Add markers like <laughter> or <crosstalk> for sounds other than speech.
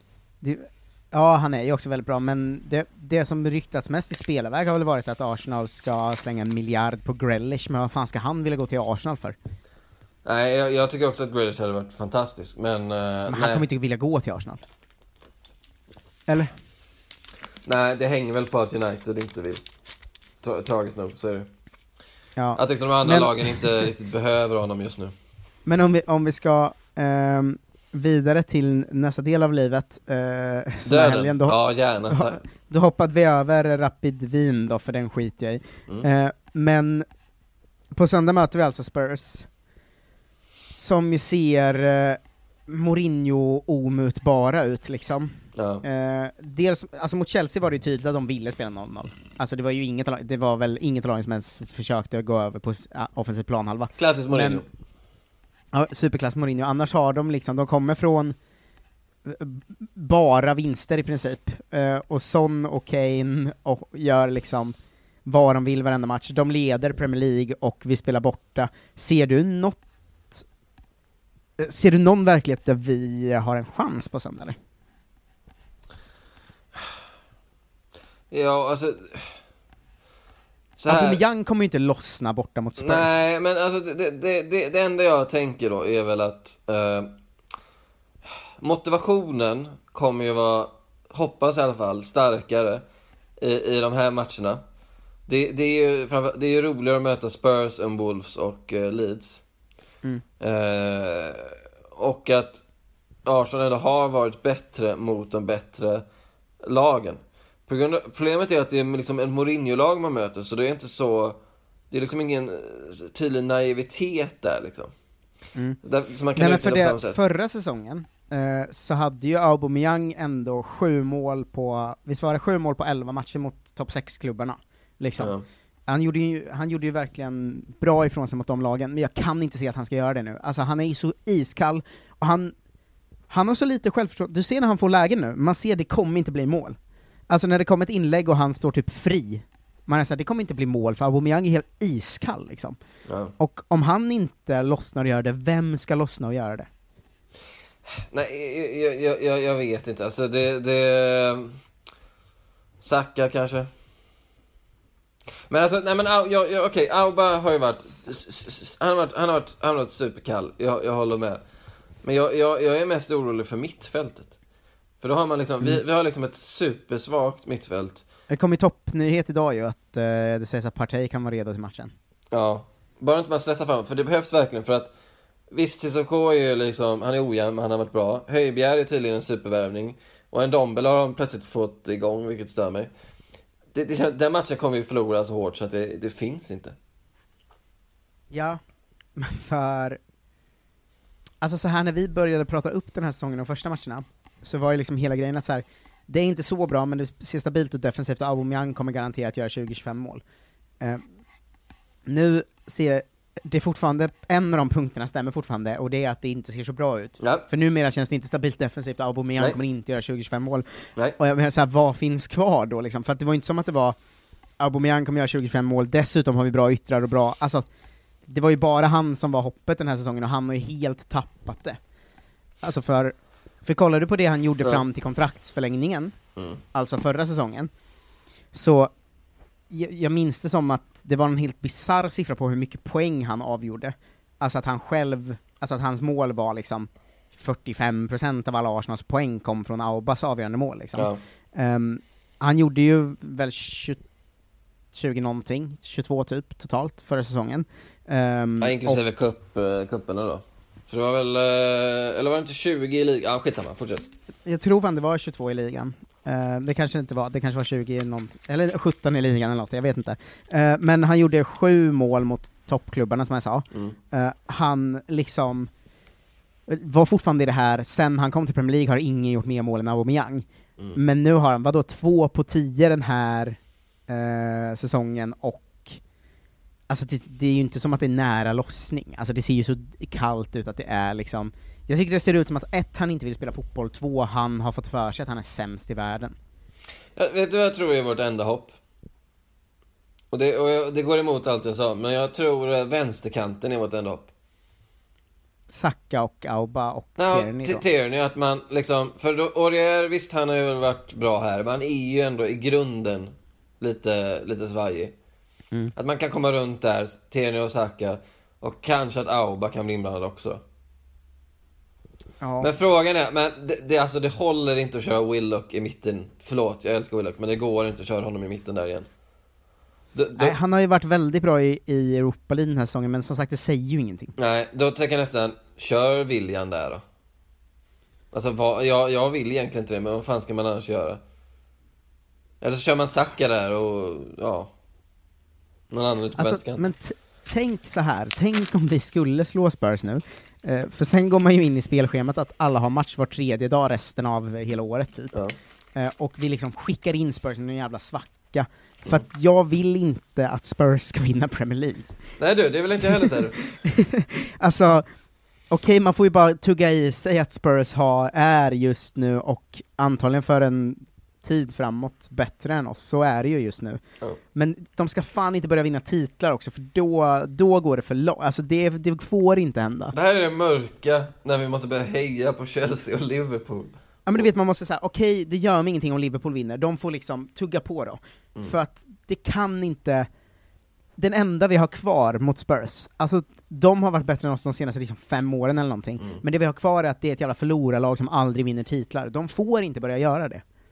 Det, ja, han är ju också väldigt bra, men det, det som ryktats mest i spelarväg har väl varit att Arsenal ska slänga en miljard på Grealish, men vad fan ska han vilja gå till Arsenal för? Nej jag, jag tycker också att Grealish hade varit fantastisk, men, eh, Men han nej. kommer inte vilja gå till Arsenal. Eller? nej det hänger väl på att United inte vill Tra Tragiskt nog, så är det Ja. Att liksom de andra Men- lagen inte riktigt behöver honom just nu Men om vi, om vi ska ehm, vidare till nästa del av livet, eh, Döden. helgen, då, Ja, gärna, <laughs> då hoppade vi över Rapid Wien då, för den skiter jag i. Mm. Eh, men på söndag möter vi alltså Spurs, som ju ser eh, Mourinho-omutbara ut liksom. Ja. Eh, dels, alltså mot Chelsea var det ju tydligt att de ville spela 0-0. Alltså det var ju inget, lag- det var väl inget lagen som ens försökte gå över på offensiv planhalva. Klassiskt Mourinho. Men- Ja, superklass Mourinho. Annars har de liksom, de kommer från eh, bara vinster i princip. Eh, och Son och Kane och gör liksom vad de vill varenda match. De leder Premier League och vi spelar borta. Ser du något Ser du någon verklighet där vi har en chans på söndag eller? Ja, alltså så här. Aubameyang kommer ju inte lossna borta mot Spurs. Nej, men alltså det, det, det, det enda jag tänker då är väl att eh, motivationen kommer ju vara, hoppas i alla fall, starkare i, i de här matcherna. Det, det, är ju, det är roligare att möta Spurs än Wolves och eh, Leeds. Mm. Eh, och att Arsenal ändå har varit bättre mot de bättre lagen. Av, problemet är att det är liksom en Mourinho-lag man möter, så det är inte så... Det är liksom ingen eh, tydlig naivitet där liksom. Mm. Där, som man kan Nej, men för det, sätt. förra säsongen eh, så hade ju Aubameyang ändå sju mål på, visst var det sju mål på elva matcher mot topp 6-klubbarna? Liksom. Ja. Han, gjorde ju, han gjorde ju verkligen bra ifrån sig mot de lagen, men jag kan inte se att han ska göra det nu. Alltså han är ju så iskall, och han, han har så lite självförtroende, du ser när han får lägen nu, man ser det kommer inte bli mål. Alltså när det kommer ett inlägg och han står typ fri, man är såhär, det kommer inte bli mål för Aubameyang är helt iskall liksom. Ja. Och om han inte lossnar och gör det, vem ska lossna och göra det? Nej, jag, jag, jag, jag vet inte. Alltså det... det... Saka kanske? Men alltså, nej men jag, jag, okej, Auba har ju varit, han har varit, han har varit, han har varit superkall, jag, jag håller med. Men jag, jag, jag är mest orolig för mittfältet. För då har man liksom, vi, vi har liksom ett supersvagt mittfält. Det kom ju toppnyhet idag ju, att eh, det sägs att Partey kan vara redo till matchen. Ja, bara inte man stressar fram, för det behövs verkligen för att Visst, Cissoko är ju liksom, han är ojämn men han har varit bra. Höjbjerg är tydligen en supervärvning. Och en Dombel har de plötsligt fått igång, vilket stör mig. Det, det, den matchen kommer vi förlora så hårt så att det, det finns inte. Ja, men för... Alltså så här när vi började prata upp den här säsongen, de första matcherna, så var ju liksom hela grejen att så här, det är inte så bra, men det ser stabilt ut defensivt och Aubameyang kommer garanterat göra 20-25 mål. Eh, nu ser det fortfarande, en av de punkterna stämmer fortfarande, och det är att det inte ser så bra ut. Ja. För numera känns det inte stabilt defensivt, Aubameyang Nej. kommer inte göra 20-25 mål. Nej. Och jag menar såhär, vad finns kvar då liksom? För att det var inte som att det var Aubameyang kommer göra 25 mål, dessutom har vi bra yttrar och bra, alltså det var ju bara han som var hoppet den här säsongen och han har ju helt tappat det. Alltså för, för kollar du på det han gjorde Ja. fram till kontraktsförlängningen, Mm. alltså förra säsongen, så jag, minns det som att det var en helt bizarr siffra på hur mycket poäng han avgjorde. Alltså att han själv, alltså att hans mål var liksom 45% av alla Arsenals poäng kom från Aubas avgörande mål liksom. Ja. Ehm, han gjorde ju väl 20, 20 någonting, 22 typ totalt förra säsongen. Um, Ja, inklusive cup, eh, cuperna då. För det var väl, eh, eller var det inte 20 i ligan? Ja, skitsamma, fortsätt. Jag tror fan det var 22 i ligan. Eh, det kanske inte var, det kanske var 20 i någon, eller 17 i ligan eller något, jag vet inte. Eh, men han gjorde sju mål mot toppklubbarna som jag sa. Mm. Eh, han liksom var fortfarande i det här, sen han kom till Premier League har ingen gjort mer mål än Aubameyang. Mm. Men nu har han, vadå, två på tio den här säsongen och Alltså det, det är ju inte som att det är nära lossning, alltså det ser ju så kallt ut att det är liksom Jag tycker det ser ut som att ett, han inte vill spela fotboll, två, han har fått för sig att han är sämst i världen. Jag, vet du vad jag tror är vårt enda hopp? Och det, och jag, det går emot allt jag sa, men jag tror vänsterkanten är vårt enda hopp. Saka och Auba och Ja, Tierney då. Tierney, att man liksom, för då, Aurier, visst han har ju varit bra här, men han är ju ändå i grunden lite, lite svajig. Mm. Att man kan komma runt där, Tierney och Saka, och kanske att Auba kan bli inblandad också. Ja. Men frågan är, men det, det, alltså, det håller inte att köra Willock i mitten. Förlåt, jag älskar Willock, men det går inte att köra honom i mitten där igen. Då, då, Nej, han har ju varit väldigt bra i, i Europa League den här säsongen, men som sagt det säger ju ingenting. Nej, då tänker jag nästan, kör William där då. Alltså, vad, jag, jag vill egentligen inte det, men vad fan ska man annars göra? Eller så kör man Saka där och, ja... Någon annan ute på Alltså, men tänk så här. tänk om vi skulle slå Spurs nu, för sen går man ju in i spelschemat att alla har match var tredje dag resten av hela året typ. Eh, och vi liksom skickar in Spurs i en jävla svacka, för att jag vill inte att Spurs ska vinna Premier League. Nej du, det vill inte jag heller säger du. <laughs> Alltså, okej man får ju bara tugga i sig att Spurs har, är just nu, och antagligen för en tid framåt bättre än oss, så är det ju just nu. Ja. Men de ska fan inte börja vinna titlar också, för då, då går det för långt. Alltså det, det får inte hända. Det här är det mörka, när vi måste börja heja på Chelsea och Liverpool. Ja men du vet, man måste säga, okej, det gör mig ingenting om Liverpool vinner, de får liksom tugga på då. Mm. För att det kan inte, den enda vi har kvar mot Spurs, alltså de har varit bättre än oss de senaste liksom, fem åren eller någonting, Mm. men det vi har kvar är att det är ett jävla förlorarlag som aldrig vinner titlar, de får inte börja göra det.